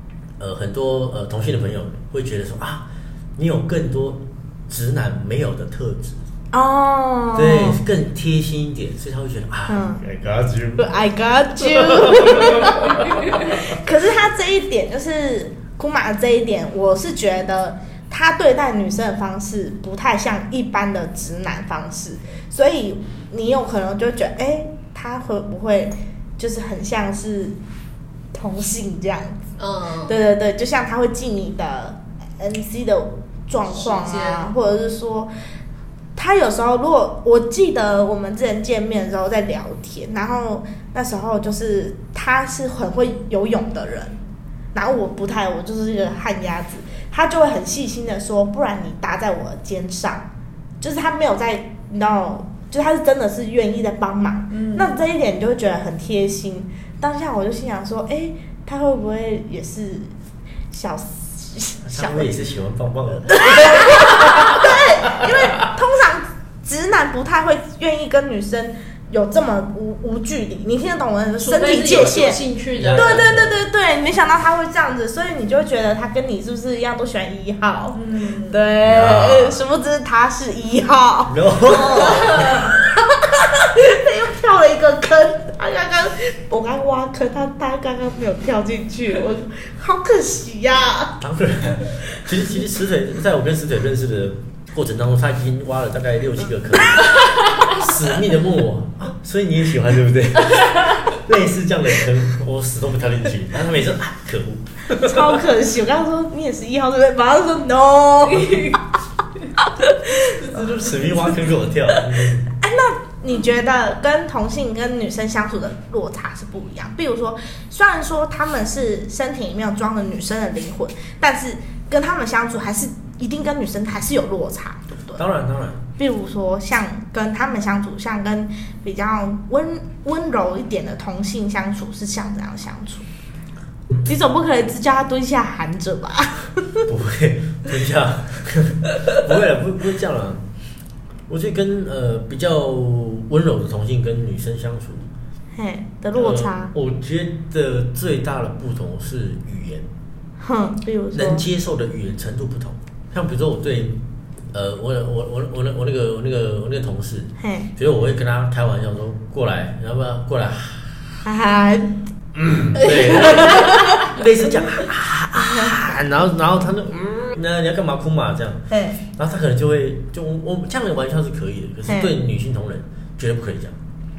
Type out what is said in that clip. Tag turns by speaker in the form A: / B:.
A: 呃很多呃同性的朋友会觉得说啊，你有更多直男没有的特质，
B: 哦，
A: 对，更贴心一点，所以他会觉得啊
B: 嗯
A: ，I got you，
B: I got you 。 可是他这一点，就是库玛这一点，我是觉得他对待女生的方式不太像一般的直男方式，所以你有可能就觉得，哎、他会不会就是很像是同性这样子？
C: 嗯，
B: 对对对，就像他会记你的 NC 的状况
C: 时
B: 啊
C: 间，
B: 或者是说，他有时候如果我记得我们之前见面的时候在聊天，然后那时候就是他是很会游泳的人，然后我不太，我就是一个旱鸭子，他就会很细心的说，不然你搭在我的肩上，就是他没有在，你知道，就是他是真的是愿意在帮忙，
C: 嗯
B: 那这一点你就会觉得很贴心。当下我就心想说，哎、他会不会也是小
A: 他
B: 小
A: 们也是喜欢棒棒的，
B: 因为通常直男不太会愿意跟女生有这么无无距离，你听得懂我的
C: 除
B: 身
C: 非
B: 体
C: 是
B: 界
C: 有
B: 限
C: 有。兴趣的，
B: 对对对对对，没想到他会这样子，所以你就会觉得他跟你是不是一样都喜欢一号？
C: 嗯，
B: 对，
A: Yeah
B: 殊不知他是一号，
A: 然后
B: 他又跳了一个坑。他刚刚我刚挖坑，他他刚刚没有跳进去，我好可惜呀、
A: 当然， 其实其实石腿，在我跟石腿认识的过程当中，他已经挖了大概六七 个坑，死命的问我、啊，所以你也喜欢对不 对？类似这样的坑，我死都不跳进去。然后他每次啊，可恶，
B: 超可惜。我刚刚说你也是一号对不对？马上说 no。
A: 这就是死命挖坑给我跳。
B: 哎，那你觉得跟同性跟女生相处的落差是不一样？比如说，虽然说他们是身体里面有装了女生的灵魂，但是跟他们相处还是一定跟女生还是有落差，对不对？
A: 当然当然，
B: 比如说像跟他们相处，像跟比较温温柔一点的同性相处是像怎样相处？你总不可能只叫他蹲下含着吧？
A: 不会，不会这样， 不会了，啊不不会这样了。我觉得跟呃比较温柔的同性跟女生相处
B: 嘿，的落差，
A: 呃我觉得最大的不同是语言，
B: 哼，比如说
A: 能，接受的语言程度不同。像比如说我对呃我我我我那我那个我那个我那个同事，
B: 嘿，
A: 比如我会跟他开玩笑说过来，要不要过来？
B: 哈哈，
A: 对，类似讲啊啊啊，然后然后他就嗯，那你要干嘛哭嘛这样，
B: 嘿，
A: 然后他可能就会就我我这样的玩笑是可以的，可
B: 嘿
A: 是对女性同仁绝对不可以讲。